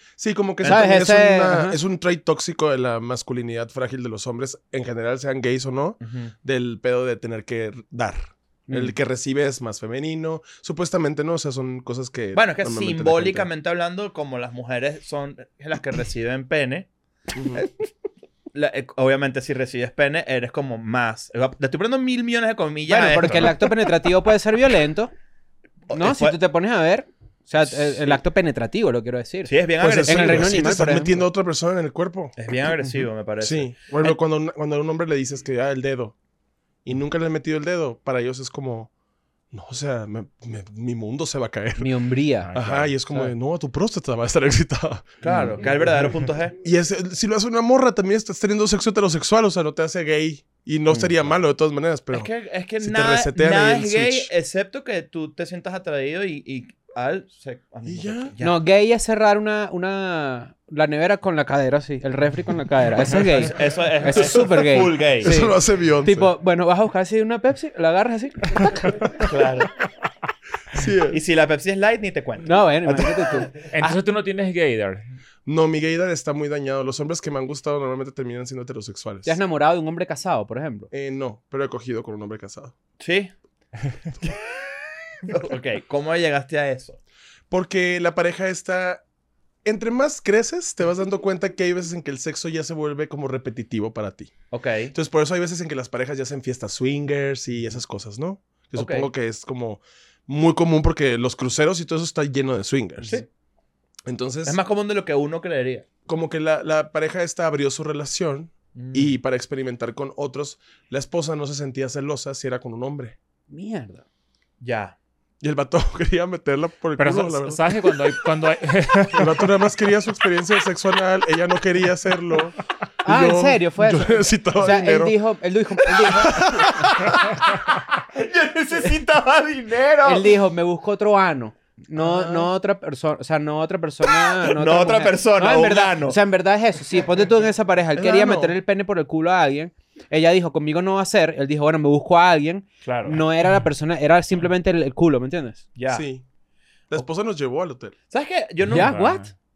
Sí, como que eso ¿Sabes? también es, Ese- una- ajá. es un trait tóxico de la masculinidad frágil de los hombres, en general, sean gays o no, Ujú. del pedo de tener que dar. Mm. El que recibe es más femenino, supuestamente no, o sea, son cosas que... Bueno, es que normalmente la gente- simbólicamente hablando, como las mujeres son las que reciben pene, eh, la- eh, obviamente si recibes pene, eres como más. eh, Te estoy poniendo mil millones de comillas. Bueno, a esto, porque el ¿no? acto penetrativo puede ser violento. No, si Después- tú te pones a ver. O sea, el, el acto penetrativo, lo quiero decir. Sí, es bien Pues agresivo. eso, en el reino sí, te animal, estás por ejemplo. metiendo a otra persona en el cuerpo. Es bien agresivo, me parece. Sí. Bueno, cuando, un- cuando a un hombre le dices que ah, el dedo y nunca le han metido el dedo, para ellos es como, no, o sea, me- me- mi mundo se va a caer. Mi hombría. Ah, Ajá, claro, y es como, claro. de, no, tu próstata va a estar excitada. Mm. Claro, que es el verdadero punto G. Y es, si lo hace una morra, también estás teniendo sexo heterosexual, o sea, no te hace gay. Y Mm, no sería malo de todas maneras, pero es que, es que si te nada, resetean nada ahí el es gay, switch. excepto que tú te sientas atraído y, y al... se- ah, ¿Y ya? No, gay es cerrar una, una, La nevera con la cadera, sí. El refri con la cadera. Eso es gay. Eso es, Eso es súper gay. Full gay. Sí. Eso lo hace Beyoncé. Tipo, bueno, vas a buscar así una Pepsi, la agarras así. Claro. Sí, eh. Y si la Pepsi es light, ni te cuento. No, bueno, imagínate Ah. tú. Entonces tú no tienes gaydar. No, mi gaydar está muy dañado. Los hombres que me han gustado normalmente terminan siendo heterosexuales. ¿Te has enamorado de un hombre casado, por ejemplo? Eh, no, pero he cogido con un hombre casado. ¿Sí? ok, ¿cómo llegaste a eso? Porque la pareja está... Entre más creces, te vas dando cuenta que hay veces en que el sexo ya se vuelve como repetitivo para ti. Ok. Entonces, por eso hay veces en que las parejas ya hacen fiestas swingers y esas cosas, ¿no? Yo Ok. supongo que es como muy común porque los cruceros y todo eso está lleno de swingers. Sí. Entonces, Es más común de lo que uno creería. como que la, la pareja esta abrió su relación Mm, y para experimentar con otros, la esposa no se sentía celosa si era con un hombre. Mierda. Ya. Y el vato quería meterla por el Pero culo, sa- la verdad. sabes que cuando hay, cuando hay- El vato nada más quería su experiencia sexual anal, ella no quería hacerlo. Ah, ¿en serio? Fue yo eso. necesitaba O sea, él dinero. dijo, él dijo, él dijo, Yo necesitaba dinero. él dijo, me busco otro ano. No, no otra persona, o sea, no otra persona. No, No otra mujer. persona, en un verdad, ano. O sea, en verdad es eso. Sí, ponte tú en esa pareja. Él El quería ano. meter el pene por el culo a alguien. Ella dijo, conmigo no va a ser. Él dijo, bueno, me busco a alguien. Claro. No era la persona, era simplemente el, el culo, ¿me entiendes? Ya. Sí. La esposa nos llevó al hotel. ¿Sabes qué? Yo no. Ya. Ah. Claro. what?